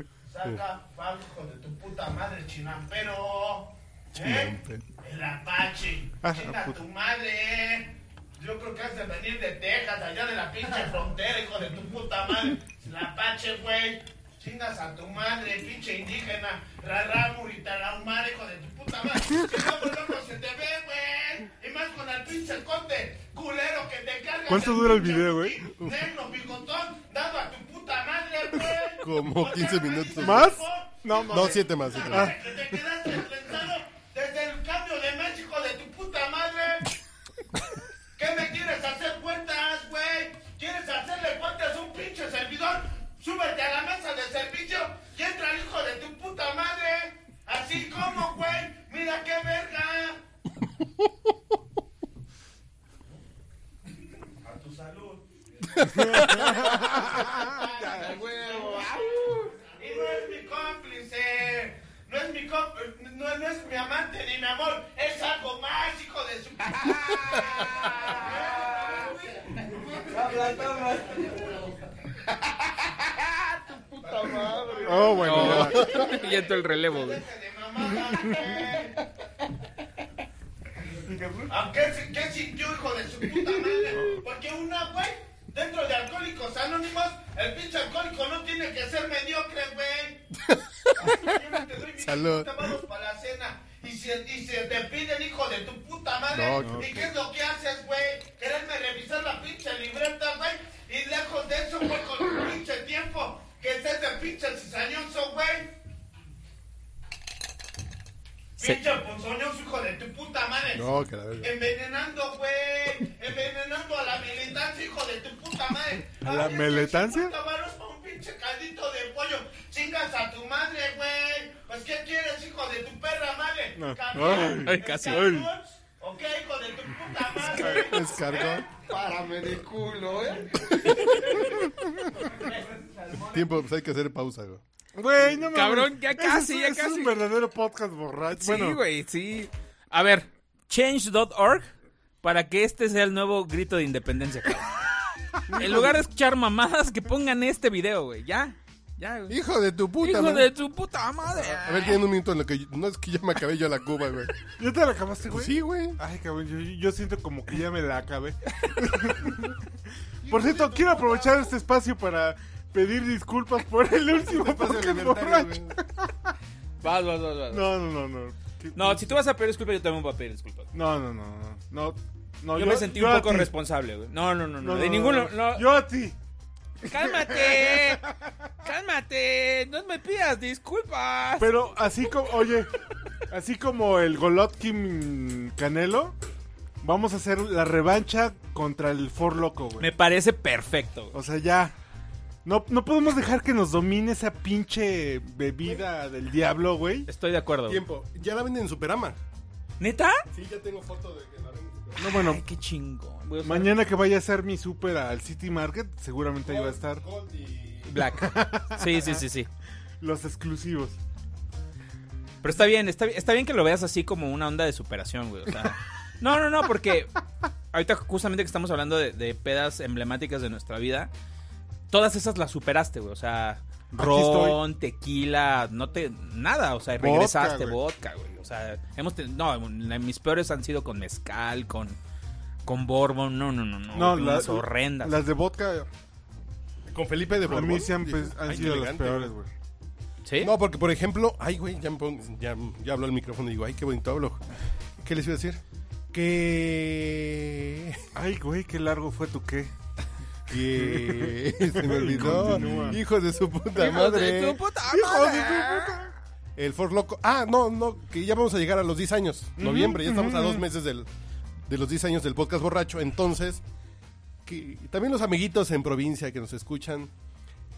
Saca pal, hijo de tu puta madre, chinampero. ¿Eh? Chinampero. El Apache. Ah, Chinga puta. tu madre. Yo creo que has de venir de Texas, allá de la pinche frontera, hijo de tu puta madre. El Apache, güey. Chingas a tu madre, pinche indígena. Rarra, muritalahumara, hijo de tu puta madre. Que no, pues, loco, se te ve, güey. Y más con el pinche corte culero que te cargas. ¿Cuánto el dura el pinche video, güey? Negro, bigotón, dado a tu puta madre, güey. Como 15 minutos. ¿Más? No, No, siete más. siete más. Que te quedaste enfrentado desde el cambio de México de tu puta madre. ¿Qué me quieres hacer cuentas, güey? ¿Quieres hacerle cuentas a un pinche servidor? Súbete a la mesa de servicio y entra el hijo de tu puta madre. Así como, güey. Mira qué verga. A tu salud. Ah, huevo. Y no es mi cómplice. No es mi cómplice. No, no es mi amante ni mi amor. Es algo más, hijo de su. Oh, bueno, No. ya. Y entra el relevo, güey. Deje de mamada, güey. Aunque se- Ah, ¿qué sintió, hijo de su puta madre? Porque una, güey, dentro de Alcohólicos Anónimos, el pinche alcohólico no tiene que ser mediocre, güey. Mañana te doy mis Salud. 50 varos para la cena. Y se, y se te pide el hijo de tu puta madre. No, ¿Y qué es lo que haces, güey? Quererme revisar la pinche libreta, güey. Y lejos de eso, güey, con tu pinche tiempo. Que estés de pinche cizañoso, güey. Se- Pinche ponzoñoso, hijo de tu puta madre. No, que la verga. Envenenando, güey. Envenenando a la militancia, hijo de tu puta madre. ¿A la Ahorita militancia? 50 varos por un pinche caldito de pollo. Chingas a tu madre, güey. Pues, ¿qué quieres, hijo de tu perra madre? No. ¿Cabrón? Ay, casi. ¿Escargot? ¿O qué, hijo de tu puta madre? Descargó. Párame de culo, ¿eh? Tiempo, pues hay que hacer pausa, güey. Güey, no mames. Cabrón, ya Ese casi, es, ya ese Es casi. un verdadero podcast borracho. Sí, bueno, güey, sí. A ver, change.org para que este sea el nuevo grito de independencia. cabrón. en lugar de escuchar mamadas, que pongan este video, güey. Ya, ya, güey. Hijo de tu puta Hijo madre. de tu puta madre. A ver, tienen un minuto en lo que. yo- No es que ya me acabé yo la Cuba, güey. ¿Ya te la acabaste, güey? Pues sí, güey. Ay, cabrón, yo, yo siento como que ya me la acabé. Por cierto, quiero aprovechar este espacio para pedir disculpas por el último Pase podcast alimentario, borracho. güey. Vas, vas, vas, vas. No, no, no, no. ¿Qué- No, si tú vas a pedir disculpas, yo también voy a pedir disculpas. No, no, no, no, no. no, Yo, me sentí un a poco ti. responsable, güey. No, no, no, no. No, de no, ninguno. no, no. Yo a ti. ¡Cálmate! ¡Cálmate! ¡No me pidas disculpas! Pero así como, oye, así como el Golotkin Canelo, vamos a hacer la revancha contra el For Loco, güey. Me parece perfecto, güey. O sea, ya. No, no podemos dejar que nos domine esa pinche bebida del diablo, güey. Estoy de acuerdo. güey. Tiempo. Ya la venden en Superama. ¿Neta? Sí, ya tengo foto de que la venden en Superama. No, bueno, Ay, qué chingón. Voy a usar mañana que vaya a ser mi super al City Market, seguramente ahí va a estar Gold y. Black. Sí, sí, sí, sí. los exclusivos. Pero está bien, está, bien- está bien que lo veas así como una onda de superación, güey. o sea. no, no, no, porque ahorita justamente que estamos hablando de, de pedas emblemáticas de nuestra vida, todas esas las superaste, güey. O sea, estoy. Ron, tequila, no te nada, o sea, Vodka, regresaste güey. vodka, güey. O sea, hemos ten- no, la- mis peores han sido con mezcal, con con bourbon, no, no, no, no, No, con la- unas horrendas. Las de vodka, Con Felipe de a Borbón. mí sí han, pues, han Ay, qué sido las elegante, peores, güey. güey. ¿Sí? No, porque por ejemplo, ay, güey, ya, me pongo- ya, ya hablo al micrófono y digo, ay, qué bonito hablo. ¿Qué les iba a decir? Que. Ay, güey, qué largo fue tu qué. que se me olvidó. Continúa. Hijos de su puta Hijos de madre. tu puta Hijos de tu puta. El Ford Loco. Ah, no, no, que ya vamos a llegar a los 10 años. Noviembre, ya estamos a dos meses del, de los 10 años del podcast borracho. Entonces, que también los amiguitos en provincia que nos escuchan,